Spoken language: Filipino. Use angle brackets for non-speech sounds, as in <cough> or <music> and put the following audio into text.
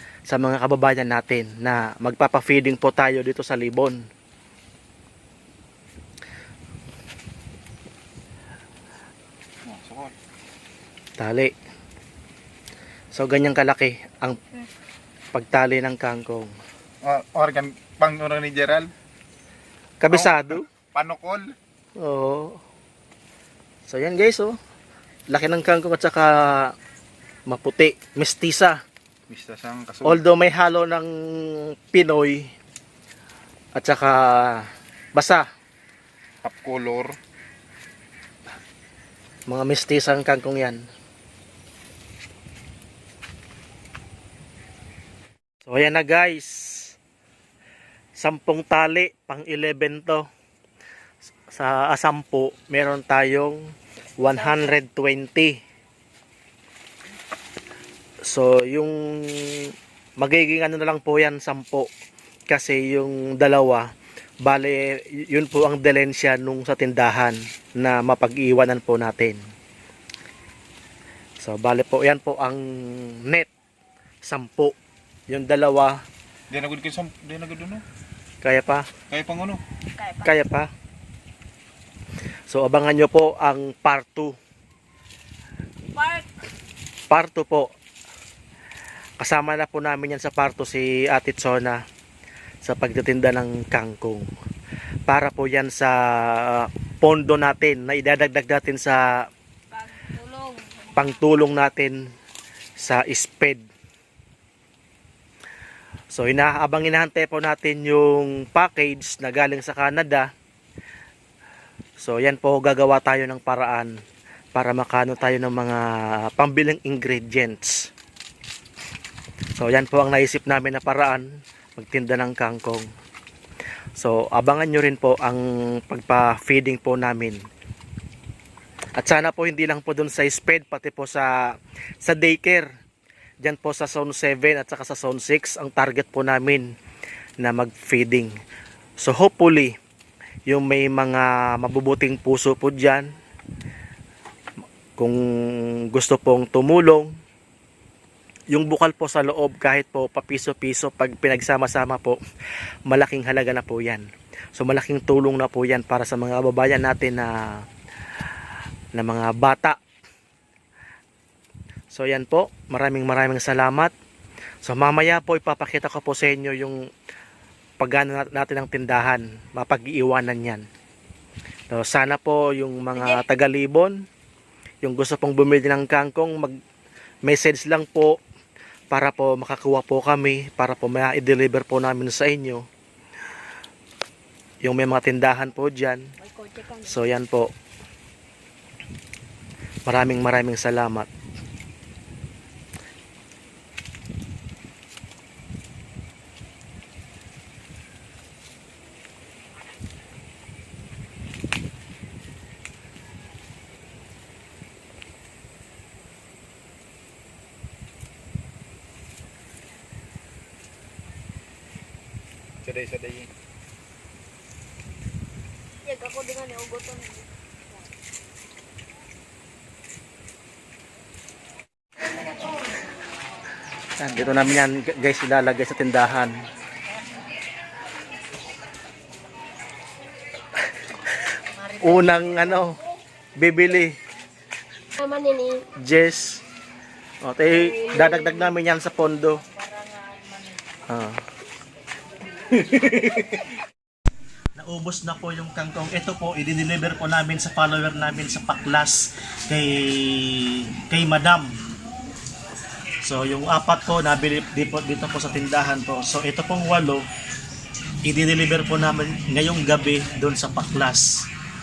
sa mga kababayan natin na magpapa-feeding po tayo dito sa Libon. Tali. So ganyan kalaki ang pagtali ng kangkong. Organ. Pang ano ni Gerald. Kabisado? Panukol. Oo. So yan guys oh. Laki ng kangkong at saka maputi, mestiza. Mista sang kaso. Although may halo ng Pinoy at saka basa, Top color. mga mestisang kangkong yan. So ayan na guys. Sampung tali, pang 11 to. Sa asampu, meron tayong 120. So yung magiging ano na lang po yan, 10. Kasi yung dalawa, bale yun po ang delensya nung sa tindahan na mapag-iwanan po natin. So bale po yan po ang net 10. Yung dalawa Di na gud kay sam, di na gud no. kaya pa, Kaya pang ano? Kaya pa. kaya pa. So abangan nyo po ang part 2. Park. Part 2 po. Kasama na po namin yan sa part 2 si Ate Tsona sa pagtitinda ng kangkong. Para po yan sa uh, pondo natin na idadagdag natin sa Pagtulong. pangtulong natin sa SPED. So inaabang inahantay po natin yung package na galing sa Canada. So yan po gagawa tayo ng paraan para makano tayo ng mga pambiling ingredients. So yan po ang naisip namin na paraan magtinda ng kangkong. So abangan nyo rin po ang pagpa-feeding po namin. At sana po hindi lang po dun sa SPED pati po sa sa daycare. Diyan po sa zone 7 at saka sa zone 6 ang target po namin na mag-feeding. So hopefully yung may mga mabubuting puso po diyan kung gusto pong tumulong yung bukal po sa loob kahit po papiso-piso pag pinagsama-sama po malaking halaga na po yan. So malaking tulong na po yan para sa mga kababayan natin na na mga bata. So yan po. Maraming maraming salamat. So mamaya po ipapakita ko po sa inyo yung pagano natin ng tindahan. Mapag-iiwanan yan. So sana po yung mga taga-libon yung gusto pong bumili ng kangkong mag message lang po para po makakuha po kami para po ma-deliver po namin sa inyo. Yung may mga tindahan po dyan. So yan po. Maraming maraming salamat Saday saday. Yag ako din nga ni ugoton. yan, dito namin yan gu- guys ilalagay sa tindahan <laughs> unang ano bibili Naman nini. Jess. O, tayo, dadagdag namin yan sa pondo. Ah. <laughs> Naubos na po yung kangkong. Ito po, i-deliver po namin sa follower namin sa Paklas kay kay Madam. So, yung apat po, nabili dito, dito po sa tindahan po. So, ito pong walo, i-deliver po namin ngayong gabi doon sa Paklas.